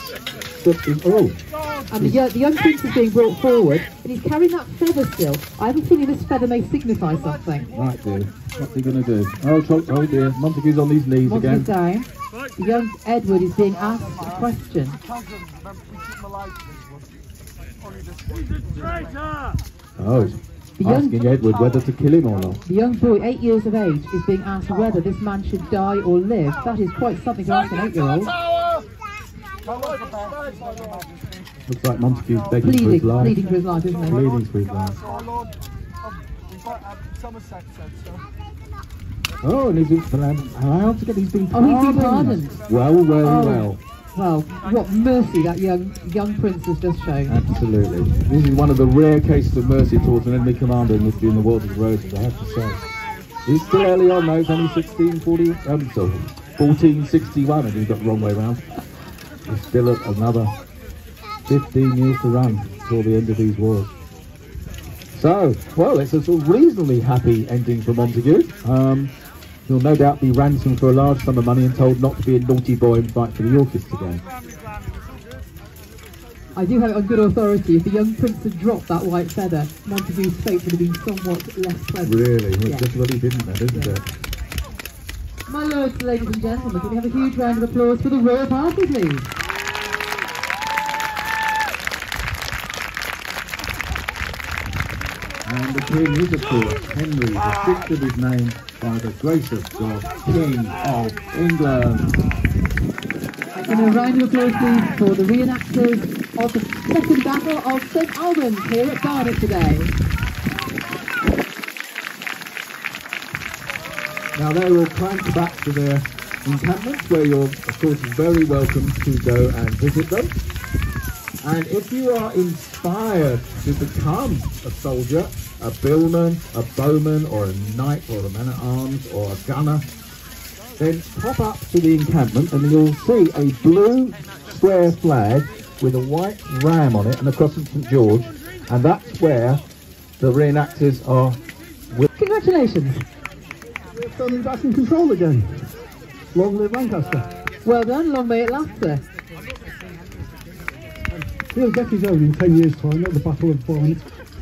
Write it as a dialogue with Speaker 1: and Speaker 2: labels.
Speaker 1: Oh,
Speaker 2: And the, young- the young prince is being brought forward, and he's carrying that feather still. I have a feeling this feather may signify something.
Speaker 1: right, dear. What's he going to do? Oh, tro- oh dear. Montague's on his knees
Speaker 2: Montague's
Speaker 1: again.
Speaker 2: down. The young Edward is being asked a question.
Speaker 1: Oh, he's
Speaker 2: The young,
Speaker 1: asking Edward whether to kill him or not.
Speaker 2: the young boy, eight years of age, is being asked whether this man should die or live. That is quite something to ask an eight-year-old.
Speaker 1: Looks like Montague's begging for his life.
Speaker 2: pleading for his life, isn't he?
Speaker 1: Pleading for his life. Oh, and he's been allowed to get. Oh, he's been
Speaker 2: Oh, he's
Speaker 1: pardoned.
Speaker 2: been pardoned.
Speaker 1: Well, well,
Speaker 2: Oh.
Speaker 1: well.
Speaker 2: Well, what mercy that young young prince has just shown.
Speaker 1: Absolutely. This is one of the rare cases of mercy towards an enemy commander in the, in the Wars of Roses, I have to say. He's still early on though, only 1640, um, sorry, 1461, and he got the wrong way round. There's still another 15 years to run before the end of these wars. So, well, it's a sort of reasonably happy ending for Montague. Um, he'll no doubt be ransomed for a large sum of money and told not to be a naughty boy and fight for the Yorkists again.
Speaker 2: I do have it on good authority. If the young prince had dropped that white feather, Montague's fate would have been somewhat less pleasant.
Speaker 1: Really? Well,
Speaker 2: Yeah.
Speaker 1: Just what he didn't then, isn't
Speaker 2: Yeah.
Speaker 1: it?
Speaker 2: My lords, ladies and gentlemen, can we have a huge round of applause for the royal party, please?
Speaker 1: And the king is, of course, Henry the Sixth of his name, by the grace of God, King of England.
Speaker 2: And a round of applause, please, for the reenactors of the Second Battle of St Albans here at Barnet today.
Speaker 1: Now they will clank back to their encampments where you're of course very welcome to go and visit them. And if you are inspired to become a soldier, a billman, a bowman or a knight or a man at arms or a gunner, then pop up to the encampment and you'll see a blue square flag with a white ram on it and a cross of St George and that's where the reenactors are
Speaker 2: Congratulations.
Speaker 3: We're firmly back in control again. Long live Lancaster.
Speaker 2: Well done, long may it last, there.
Speaker 3: He'll get his own in 10 years' time at the Battle of Barnet.